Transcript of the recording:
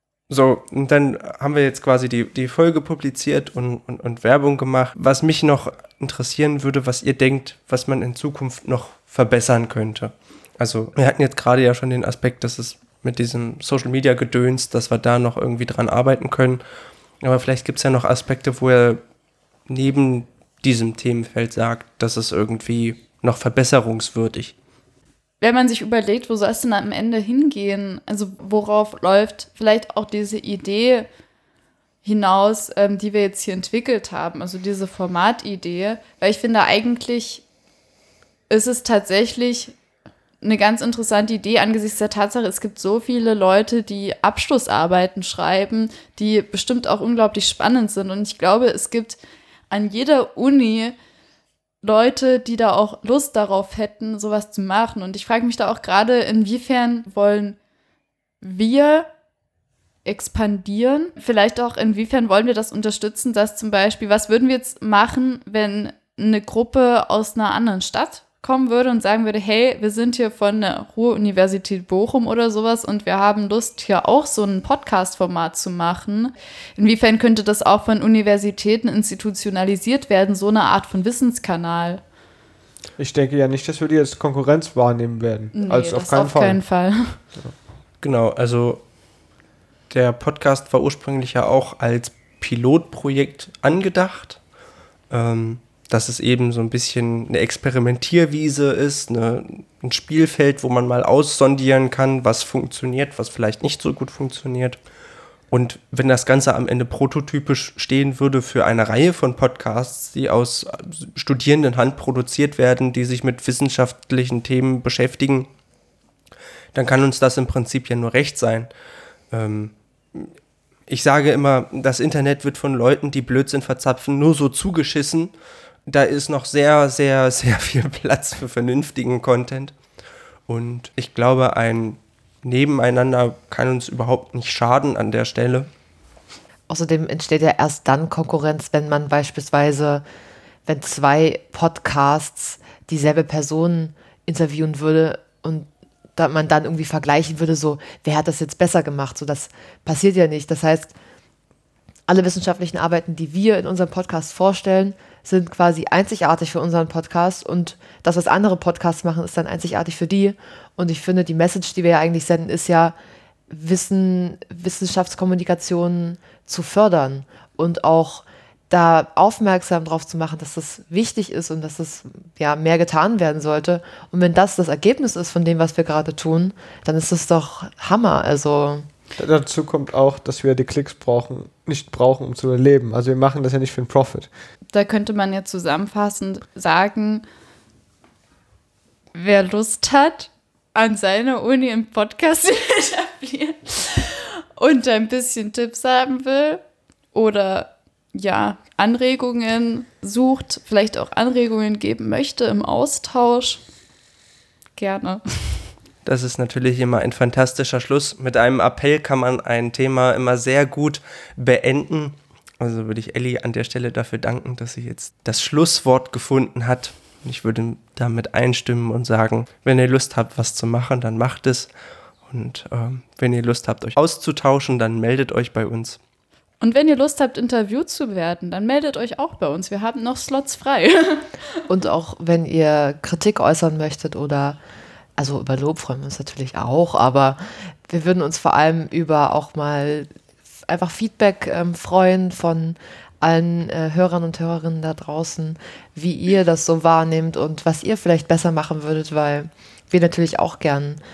So, und dann haben wir jetzt quasi die, die Folge publiziert und, und, und Werbung gemacht. Was mich noch interessieren würde, was ihr denkt, was man in Zukunft noch verbessern könnte. Also, wir hatten jetzt gerade ja schon den Aspekt, dass es mit diesem Social Media Gedöns, dass wir da noch irgendwie dran arbeiten können. Aber vielleicht gibt es ja noch Aspekte, wo er neben diesem Themenfeld sagt, dass es irgendwie noch verbesserungswürdig. Wenn man sich überlegt, wo soll es denn am Ende hingehen? Also worauf läuft vielleicht auch diese Idee hinaus, ähm, die wir jetzt hier entwickelt haben, also diese Formatidee, weil ich finde eigentlich ist es tatsächlich eine ganz interessante Idee angesichts der Tatsache, es gibt so viele Leute, die Abschlussarbeiten schreiben, die bestimmt auch unglaublich spannend sind. Und ich glaube, es gibt an jeder Uni Leute, die da auch Lust darauf hätten, sowas zu machen. Und ich frage mich da auch gerade, inwiefern wollen wir expandieren? Vielleicht auch, inwiefern wollen wir das unterstützen, dass zum Beispiel, was würden wir jetzt machen, wenn eine Gruppe aus einer anderen Stadt kommen würde und sagen würde, hey, wir sind hier von der Ruhr-Universität Bochum oder sowas und wir haben Lust, hier auch so ein Podcast-Format zu machen. Inwiefern könnte das auch von Universitäten institutionalisiert werden, so eine Art von Wissenskanal? Ich denke ja nicht, dass wir die als Konkurrenz wahrnehmen werden. Nee, also auf das keinen auf Fall. keinen Fall. Genau, also der Podcast war ursprünglich ja auch als Pilotprojekt angedacht. Ähm, dass es eben so ein bisschen eine Experimentierwiese ist, eine, ein Spielfeld, wo man mal aussondieren kann, was funktioniert, was vielleicht nicht so gut funktioniert. Und wenn das Ganze am Ende prototypisch stehen würde für eine Reihe von Podcasts, die aus Studierendenhand produziert werden, die sich mit wissenschaftlichen Themen beschäftigen, dann kann uns das im Prinzip ja nur recht sein. Ähm, ich sage immer, das Internet wird von Leuten, die Blödsinn verzapfen, nur so zugeschissen. Da ist noch sehr, sehr, sehr viel Platz für vernünftigen Content. Und ich glaube, ein Nebeneinander kann uns überhaupt nicht schaden an der Stelle. Außerdem entsteht ja erst dann Konkurrenz, wenn man beispielsweise, wenn zwei Podcasts dieselbe Person interviewen würde und da man dann irgendwie vergleichen würde, so, wer hat das jetzt besser gemacht? So, das passiert ja nicht. Das heißt, alle wissenschaftlichen Arbeiten, die wir in unserem Podcast vorstellen, sind quasi einzigartig für unseren Podcast und das, was andere Podcasts machen, ist dann einzigartig für die. Und ich finde, die Message, die wir ja eigentlich senden, ist ja, Wissen, Wissenschaftskommunikation zu fördern und auch da aufmerksam drauf zu machen, dass das wichtig ist und dass das ja mehr getan werden sollte. Und wenn das das Ergebnis ist von dem, was wir gerade tun, dann ist das doch Hammer. Also Dazu kommt auch, dass wir die Klicks brauchen, nicht brauchen, um zu überleben. Also wir machen das ja nicht für den Profit. Da könnte man ja zusammenfassend sagen, wer Lust hat, an seiner Uni einen Podcast zu etablieren und ein bisschen Tipps haben will oder ja, Anregungen sucht, vielleicht auch Anregungen geben möchte im Austausch, gerne. Das ist natürlich immer ein fantastischer Schluss. Mit einem Appell kann man ein Thema immer sehr gut beenden. Also würde ich Ellie an der Stelle dafür danken, dass sie jetzt das Schlusswort gefunden hat. Ich würde damit einstimmen und sagen, wenn ihr Lust habt, was zu machen, dann macht es. Und ähm, wenn ihr Lust habt, euch auszutauschen, dann meldet euch bei uns. Und wenn ihr Lust habt, interviewt zu werden, dann meldet euch auch bei uns. Wir haben noch Slots frei. Und auch wenn ihr Kritik äußern möchtet oder, also über Lob freuen wir uns natürlich auch, aber wir würden uns vor allem über auch mal einfach Feedback ähm, freuen von allen äh, Hörern und Hörerinnen da draußen, wie ihr das so wahrnehmt und was ihr vielleicht besser machen würdet, weil wir natürlich auch gern